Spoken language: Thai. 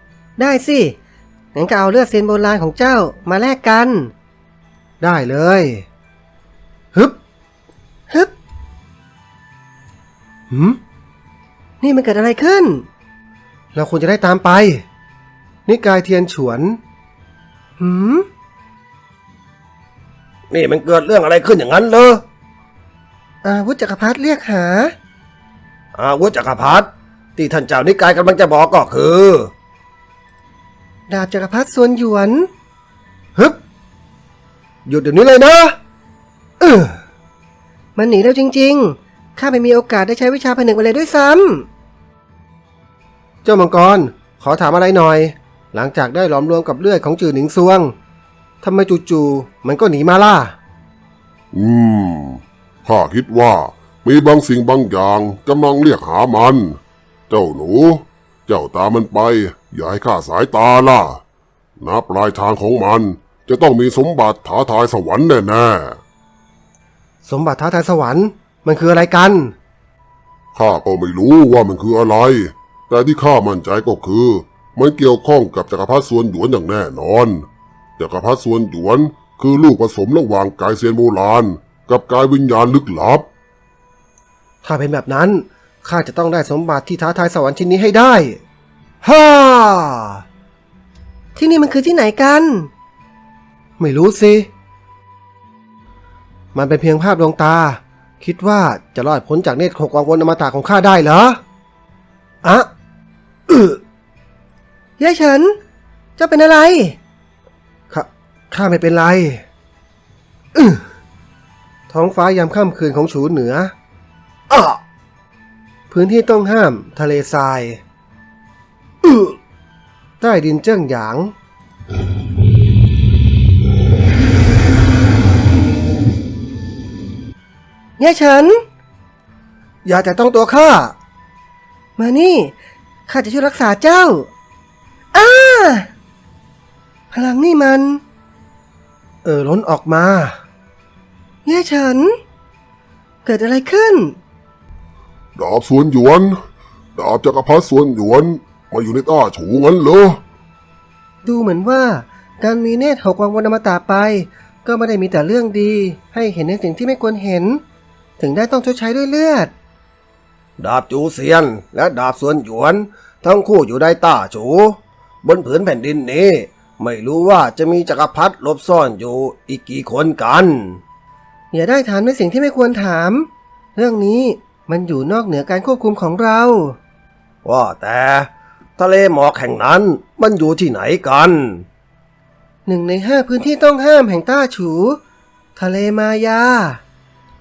ได้สิงั้นก็เอาเลือดเซนโบราณของเจ้ามาแลกกัน ได้เลย ฮึบฮึบหืมนี่มันเกิดอะไรขึ้น เราควรจะได้ตามไป นิกายเทียนฉวนหืมนี่มันเกิดเรื่องอะไรขึ้นอย่างนั้นเลยอาวุธจักรพรรดิเรียกหา อาวุธจักรพรรดิที่ท่านเจ้านิกายกำลังจะบอกก็คือ ดาบจักรพรรดิส่วนหยวนฮึบหยุดเดี๋ยวนี้เลยนะ เออมันหนีแล้วจริง ๆ ข้าไม่มีโอกาสได้ใช้วิชาผนึกมาเลยด้วยซ้เจ้ามังกร ขอถามอะไรหน่อย หลังจากได้หลอมรวมกับเลือดของจือหนิงซวงทำไมจู่ๆมันก็หนีมาล่ะ อืม ข้าคิดว่ามีบางสิ่งบางอย่างกำลังเรียกหามัน เจ้าหนู เจ้าตามมันไป อย่าให้ข้าสายตาล่ะณปลายทางของมันจะต้องมีสมบัติท้าทายสวรรค์แน่ๆ สมบัติท้าทายสวรรค์มันคืออะไรกัน ข้าก็ไม่รู้ว่ามันคืออะไร แต่ที่ข้ามั่นใจก็คือ มันเกี่ยวข้องกับจักรพรรดิส่วนหยวนอย่างแน่นอน จักรพรรดิส่วนหยวนคือลูกผสมระหว่างกายเซียนโบราณ กับกายวิญญาณลึกลับ ถ้าเป็นแบบนั้นข้าจะต้องได้สมบัติที่ท้าทายสวรรค์ชิ้นนี้ให้ได้ ฮ่า ที่นี่มันคือที่ไหนกัน ไม่รู้สิ มันเป็นเพียงภาพดวงตา คิดว่าจะรอดพ้นจากเนตรหกวังวนอมตะของข้าได้เหรอ อะยายเฉิน เจ้าเป็นอะไร ข้า ข้าไม่เป็นไร ท้องฟ้ายามค่ำคืนของฉูเหนืออพื้นที่ต้องห้ามทะเลทรายใต้ดินเจิ้งหยาง ยายเฉินอย่าแต่ต้องตัวข้า มานี่ ข้าจะช่วยรักษาเจ้า อ้า พลังนี่มัน เออล้นออกมายายเฉินเกิดอะไรขึ้น ดาบส่วนหยวน ดาบจักรพรรดิส่วนหยวนมาอยู่ในต้าฉูงั้นเหรอ ดูเหมือนว่าการมีเนตรหกวังวนอมตะไป ก็ไม่ได้มีแต่เรื่องดี ให้เห็นในสิ่งที่ไม่ควรเห็น ถึงได้ต้องชดใช้ด้วยเลือด ดาบจูเซียน และดาบส่วนหยวน ทั้งคู่อยู่ในต้าจู บนผืนแผ่นดินนี้ ไม่รู้ว่าจะมีจักรพรรดิหลบซ่อนอยู่อีกกี่คนกัน อย่าได้ถามในสิ่งที่ไม่ควรถาม เรื่องนี้มันอยู่นอกเหนือการควบคุมของเรา ว่าแต่ทะเลหมอกแห่งนั้นมันอยู่ที่ไหนกัน หนึ่งในห้าพื้นที่ต้องห้ามแห่งต้าฉู ทะเลมายา